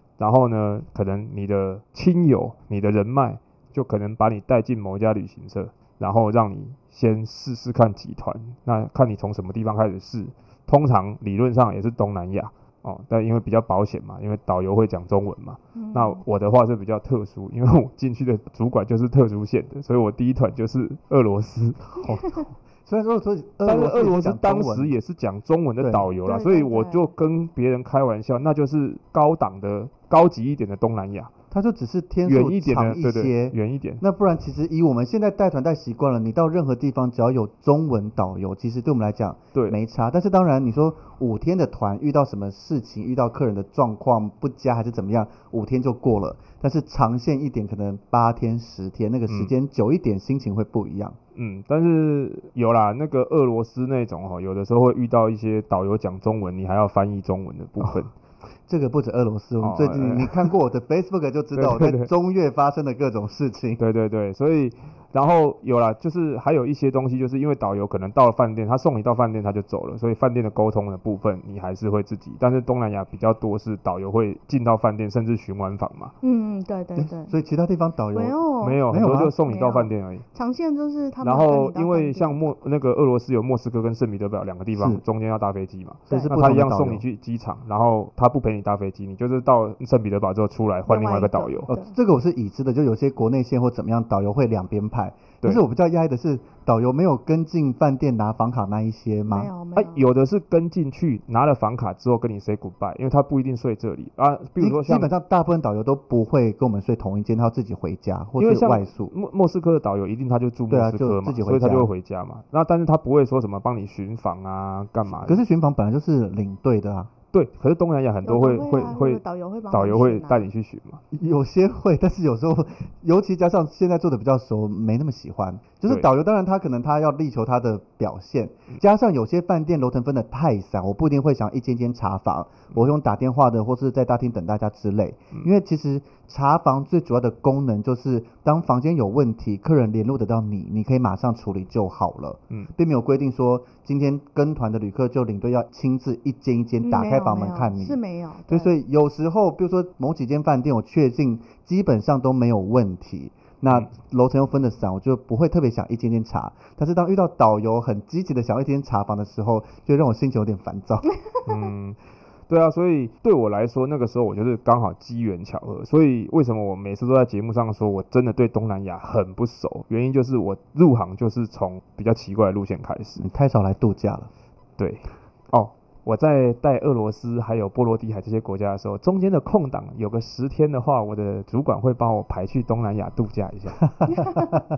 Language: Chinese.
然后呢，可能你的亲友、你的人脉，就可能把你带进某一家旅行社，然后让你先试试看集团，那看你从什么地方开始试。通常理论上也是东南亚哦，但因为比较保险嘛，因为导游会讲中文嘛，嗯那我的话是比较特殊，因为我进去的主管就是特殊线的，所以我第一团就是俄罗斯。哦虽然说说但是俄俄罗罗斯斯当时也是讲中文的导游啦，对所以对我对就跟别人开玩笑，那就是高档的、高级一点的东南亚，他就只是天远数一点的，长对对，些。远一点。那不然，其实以我们现在带团带习惯了，你到任何地方只要有中文导游，其实对我们来讲对没差。但是当然，你说五天的团遇到什么事情，遇到客人的状况不佳还是怎么样，五天就过了。但是长线一点，可能八天、十天，那个时间久一点，心情会不一样。嗯，但是有啦，那个俄罗斯那种哦，有的时候会遇到一些导游讲中文，你还要翻译中文的部分。这个不止俄罗斯，我们最哦哎近你看过我的 Facebook 就知道， 对对在对中越发生的各种事情。对对对，所以然后有啦，就是还有一些东西，就是因为导游可能到了饭店，他送你到饭店他就走了，所以饭店的沟通的部分你还是会自己。但是东南亚比较多是导游会进到饭店，甚至循环访嘛，嗯嗯，对对对，所以其他地方导游没有没有没很有多吗就送你哦没到有饭店而已。长线就是他们然要跟后你到因为饭店像莫那个俄罗斯有莫斯科跟圣彼得堡两个地是方，中间要搭飞机嘛，所以是那不他一同的样导送你游。去机场，然后他不陪你搭飞机，你就是到圣彼得堡之后出来换另另外外一一个个导游。哦对，这个我是已知的，就有些国内线或怎么样，导游会两边派。对但是我比较压抑的是，导游没有跟进饭店拿房卡那一些没吗？有没啊有、，有的是跟进去拿了房卡之后跟你 say goodbye，因为他不一定睡这里啊。比如说基基像本上大部分导游都不会跟我们睡同一间，他要自己回家或因为是像外宿。莫莫斯科的导游一定他就住对莫啊斯科就嘛，自己回所以他就家会回家嘛。那但是他不会说什么帮你巡房啊，干嘛的？可是巡房本来就是领队的啊，对，可是东南亚很有多的会会啊有的会导游会帮导忙游会选啊带你去巡嘛。有些会，但是有时候，尤其加上现在做的比较熟，没那么喜欢。就是对嗯导游，当然他可能他要力求他的表现，加上有些饭店楼层分的太散，我不一定会想一间间查房，嗯我用打电话的或是在大厅等大家之类。因为其实查房最主要的功能就是，当房间有问题，客人联络得到你，你可以马上处理就好了。嗯，并没有规定说今天跟团的旅客就领队要亲自一间一间嗯打没开有房没门有看你。是没有，嗯对，所以以有时候，比如说某几间饭店，我确定基本上都没有问题。那嗯楼层又分的散，我就不会特别想一间间查。但是当遇到导游很积极的想要一间查房的时候，就让我心情有点烦 躁。嗯，对啊，所以对我来说，那个时候我就是刚好机缘巧合。所以为什么我每次都在节目上说我真的对东南亚很不熟？原因就是我入行就是从比较奇怪的路线开始你。太少来度假了，对，哦，我在带俄罗斯还有波罗的海这些国家的时候，中间的空档有个十天的话，我的主管会帮我排去东南亚度假一下。